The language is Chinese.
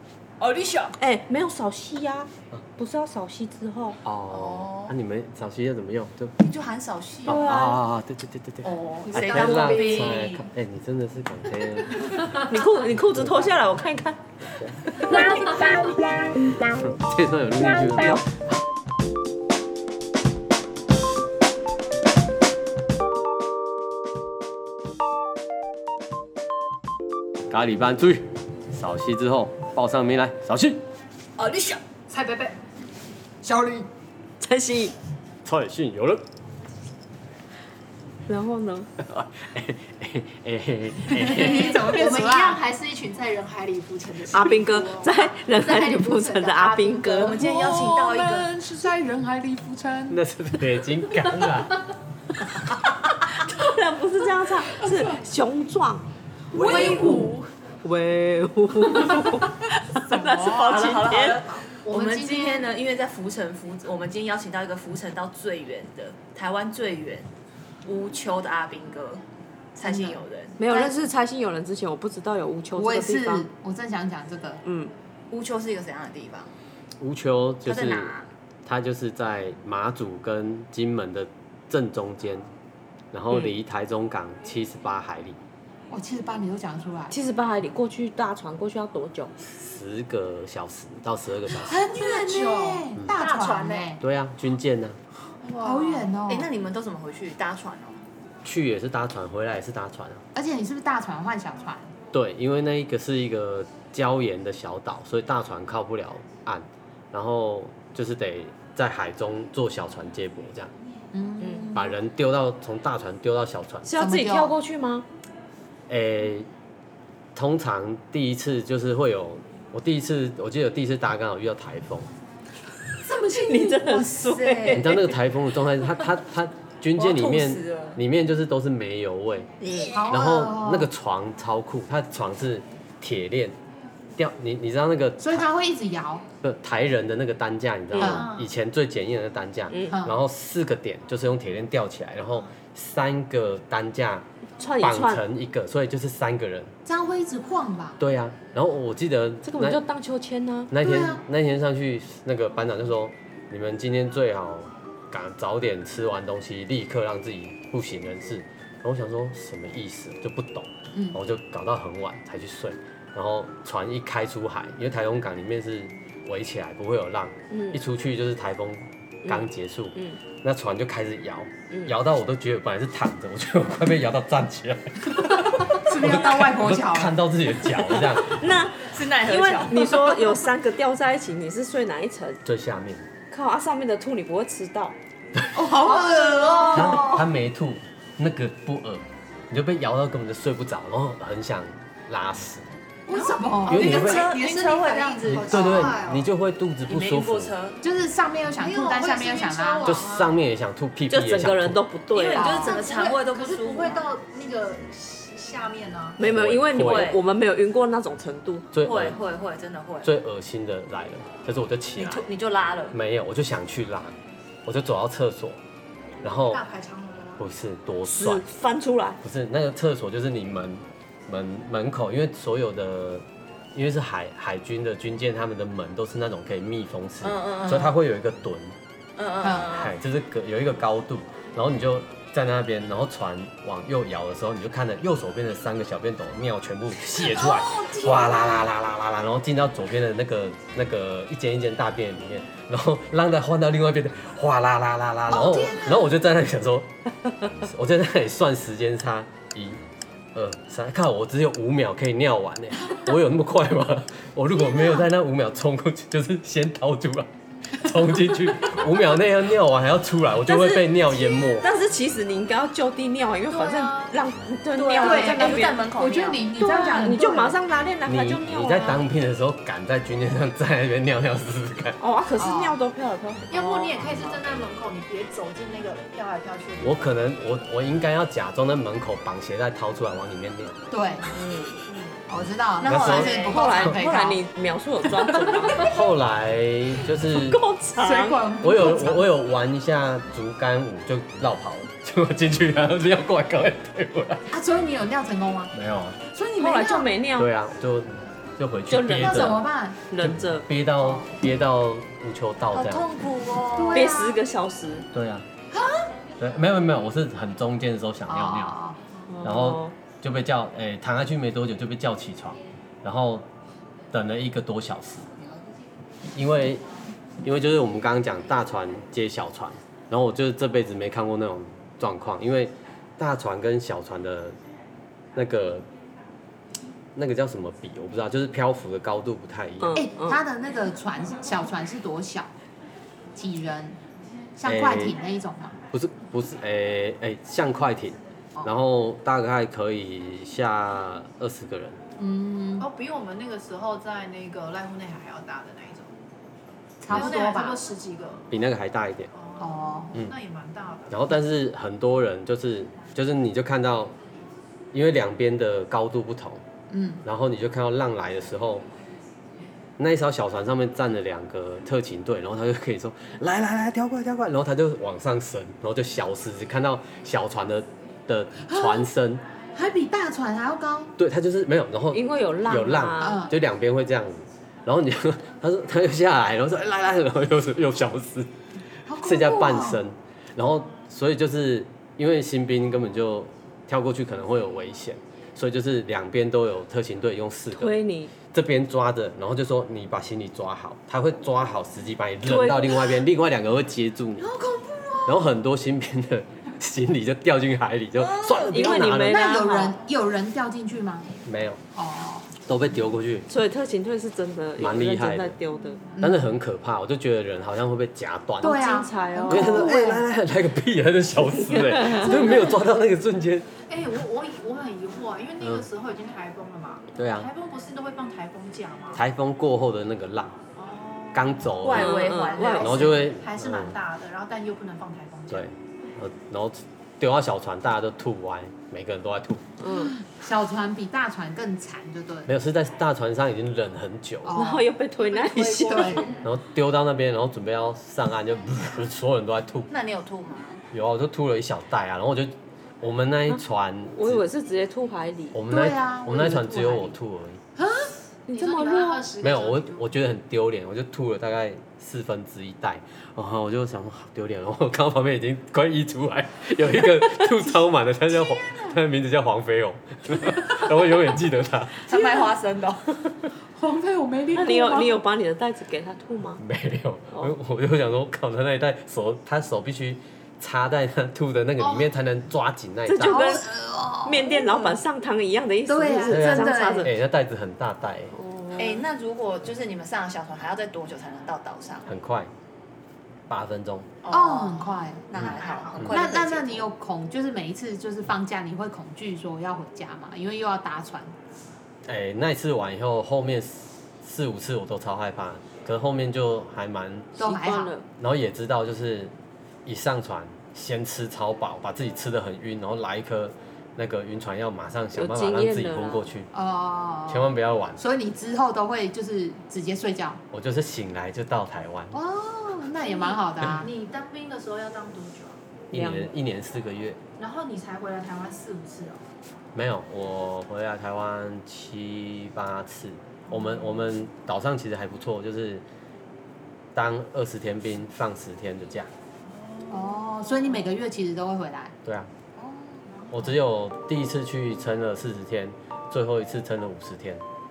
奥利小，哎、没有扫息呀，不是要扫息之后，哦哦，那、你们早期要怎么用？就你就喊扫息哦啊。啊啊啊！对对对对对。哦，哎谁看当过啦兵哎？看哎，你真的是敢黑。你裤你裤子脱下来我看一看。这段有录进去吗？咖喱班注意，扫息之后报上名来，扫息。奥利小，蔡贝贝，小李，晨曦，蔡姓有人。然后呢？哎嘿嘿你怎么变我熟们啊一样啊还是一群在人海里浮沉的阿兵哥在人海里浮沉的阿兵我哥们，今天邀请到一我个们是在人海里浮沉。那是 北京港啊！不然不是这 样唱，是雄壮威武。 威武。那是包青天。我们今天呢，因为在浮城浮，我们今天邀请到一个浮城到最远的台湾最远乌丘的阿兵哥，蔡姓友人。没有认识蔡姓友人之前，我不知道有乌丘我这也个地是方。，我正想讲这个。嗯，乌丘是一个怎样的地方？无球就它在是哪啊？它就是在马祖跟金门的正中间，然后嗯离台中港七十八海里，我七十八你都讲出来，七十八海里过去大船过去要多久？十个小时到十二个小时。啊很远久呢，大大船船呢呢，对啊，军舰呢、好远哦哎、。那你们都怎么回去？搭船哦。去也是搭船，回来也是搭船啊。而且你是不是大船换小船？对，因为那一个是一个礁岩的小岛，所以大船靠不了岸，然后就是得在海中坐小船接驳，这样嗯，把人丢到从大船丢到小船。是要自己跳过去吗？诶、通常第一次就是会有，我第一次我记得第一次搭刚好遇到台风，这么幸 你运，真的很你衰。知道那个台风的状态，它它它军舰里我要吐死面了里面就是都是煤油味，好然饿后哦那个，床超酷，它的床是铁链吊，你你知道那个所以它会一直摇。不台人的那个担架，你知道吗？以前最简易的那个担架，嗯然后四个点就是用铁链吊起来，然后三个担架串一绑串，成一个，所以就是三个人。这样会一直晃吧？对啊，然后我记得这个我那们就荡秋千呢、那天、对啊那天上去，那个班长就说：“你们今天最好赶早点吃完东西，立刻让自己不省人事。”然后我想说什么意思，就不懂，嗯然后就搞到很晚才去睡。然后船一开出海，因为台风港里面是围起来，不会有浪，嗯一出去就是台风刚结束，嗯那船就开始摇，嗯摇到我都觉得本来是躺着，我觉得我快被摇到站起来，是不是要到外我婆都桥看了？到自己的脚了这样，那是 奈因为你说有三个吊在一起，你是睡哪一层？最下面。靠，啊上面的吐你不会吃到， 哦，好恶哦。他他没吐，那个不恶，你就被摇到根本就睡不着，然后很想拉屎。为什么？因为你晕会车，晕车会这样子对好对奇怪对哦，你就会肚子你不没舒晕过服，车，就是上面又想没有吐，但下面又想拉我我就会吃晕车丸上面也想吐，屁屁就也想整吐。个人都不因对为你就是啊。整个肠胃都不可是舒不服会。到那个下面啊。没有没有，因为你会我们没有晕过那种程度，最恶会会会，真的会。最恶心的来了，就是我就起你来，就你就拉了，没有，我就想去拉，我就走到厕所，然后大排啊长龙的啦。不是多屎帅，翻出来，不是那个厕所就是你门门门口，因为所有的。因为是海海军的军舰，他们的门都是那种可以密封式，嗯嗯嗯所以它会有一个墩，嗯嗯嗯哎，就是隔有一个高度，然后你就站在那边，然后船往右摇的时候，你就看着右手边的三个小便斗尿全部泄出来，哗啦啦啦啦啦啦，然后进到左边的那个那个一间一间大便里面，然后让它换到另外一边的哗啦啦啦啦，然后我然后我就在那里想说，我就在那里算时间差一。二三，看我只有五秒可以尿完呢，我有那么快吗？我如果没有在那五秒冲过去，就是先掏出来，冲进去，五秒内要尿完还要出来，我就会被尿淹没。但是其实你应该要就地尿，啊因为反正啊让对尿啊对，在那就边在，门口尿。我觉得你你这对样啊，讲，你就马。上拉链拿你开就尿你了在啊。当兵的时候，敢在军舰上站在那边尿尿试试看？哦啊，可是尿都飘来飘去，要不你也可以是站在门口，你别走进那个飘来飘去的地方。我可能我我应该要假装在门口绑鞋带掏出来往里面尿，对，嗯我知道。那后来就是不够后来长可以后来靠你描述有抓 准吗？后来就是够长，管我有我我有玩一下竹竿舞就绕跑了，就我进去，然后尿过来，赶快退回来。啊，所以你有尿成功吗？没有啊，所以你没后来尿就没尿，对啊，就就回去就忍憋那怎么着，办？忍着啊憋到憋到无球道好这样。痛苦哦。对憋啊十个小时，对啊，对，没有没有没有，我是很中间的时候想尿尿，哦然后就被叫，哎、躺下去没多久就被叫起床，然后等了一个多小时，因为因为就是我们刚刚讲大船接小船，然后我就是这辈子没看过那种状况，因为大船跟小船的那个那个叫什么比我不知道，就是漂浮的高度不太一样，嗯哎，他的那个船小船是多小？几人？像快艇那一种吗？不是不是，哎、哎、像快艇哦，然后大概可以下二十个人，嗯，哦，比我们那个时候在那个濑户内海还要大的那一种，差不濑户内海多差不吧多。十几个，比那个还大一点。哦，哦，嗯那也蛮大的。然后但是很多人就是就是你就看到，因为两边的高度不同，嗯，然后你就看到浪来的时候，那一艘小船上面站了两个特勤队，然后他就可以说来来来调过来调过来，然后他就往上升，然后就消失，只看到小船的的船身，还比大船还要高。对他就是没有，然后因为有浪，有浪啊，嗯，就两边会这样子，然后你就 他说他就下来，然后说哎来来，然后又是又消失，好恐怖哦剩下半。身，然后所以就是因为新兵根本就跳过去可能会有危险，所以就是两边都有特勤队用四个，推你，这边抓着，然后就说你把行李抓好，他会抓好时机把你扔到另外一边，另外两个会接住你，好恐怖哦！然后很多新兵的行李就掉进海里，就啊算了，不因要为你拿没了，那有人有人掉进去吗？没有，哦，都被丢过去。所以特勤队是真的蛮厉害的有认真在丢的，但是很可怕，我就觉得人好像会被夹断，对啊，精彩哦因为他说：“很恐 怖欸哎、来来来，来个屁啊！”他就消失 了、欸，就没有抓到那个瞬间。哎、我我我很疑惑啊，因为那个时候已经台风了嘛，对啊，台风不是都会放台风假吗？台风过后的那个浪哦，刚走，外然后围嗯环绕，然后就会嗯还是嗯蛮大的，然后但又不能放台风假。对，然后然后丢到小船，大家都吐完，每个人都在吐。嗯，小船比大船更惨，就对了。没有，是在大船上已经忍很久了，哦然后又被推那一下， 对，然后丢到那边，然后准备要上岸，就 所有人都在吐。那你有吐吗？有啊，我就吐了一小袋啊，然后我就我们那一船，啊我以为是直接吐海里，我们那一、对啊我们那一船只有我以为我吐而已。你这说么你们那弱二，十个没有，小我时我觉得很丢脸，我就吐了大概四分之一袋，然后我就想说好丢脸，然 后我看到旁边已经快溢出来，有一个吐超满的，他啊叫黄，他的名字叫黄飞鸿， 然后我永远记得他。 他卖花生的哦，黄飞我没练那你有你有把你的袋子给他吐吗？没有，哦我我就想说，靠，他那一袋手，他手必须插在他吐的那个里面，才能抓紧那一哦这袋。就好跟恶哦面店老板上汤一样的意思，对啊是不是对啊这样插着哎、，那袋子很大袋、嗯哦哎，那如果就是你们上了小船，还要再多久才能到岛上？很快，八分钟。哦，很，快。那还好，很快那就可以那解那决你有恐，就是每一次就是放假，你会恐惧说要回家嘛？因为又要搭船。哎、那一次完以后，后面四四五次我都超害怕，可是后面就还蛮都还好习惯了然后也知道就是一上船先吃超饱，把自己吃的很晕，然后来一颗那个晕船药，马上想办法有经让验自己了啦昏过去，哦，千万不要玩。所以你之后都会就是直接睡觉。我就是醒来就到台湾，哦，那也蛮好的啊。你当兵的时候要当多久啊？一两年一年四个月，然后你才回来台湾四五次哦。没有，我回来台湾七八次。我们我们岛上其实还不错，就是当二十天兵放十天的假。哦，所以你每个月其实都会回来。对啊，哦，我只有第一次去撑了四十天，最后一次撑了五十天，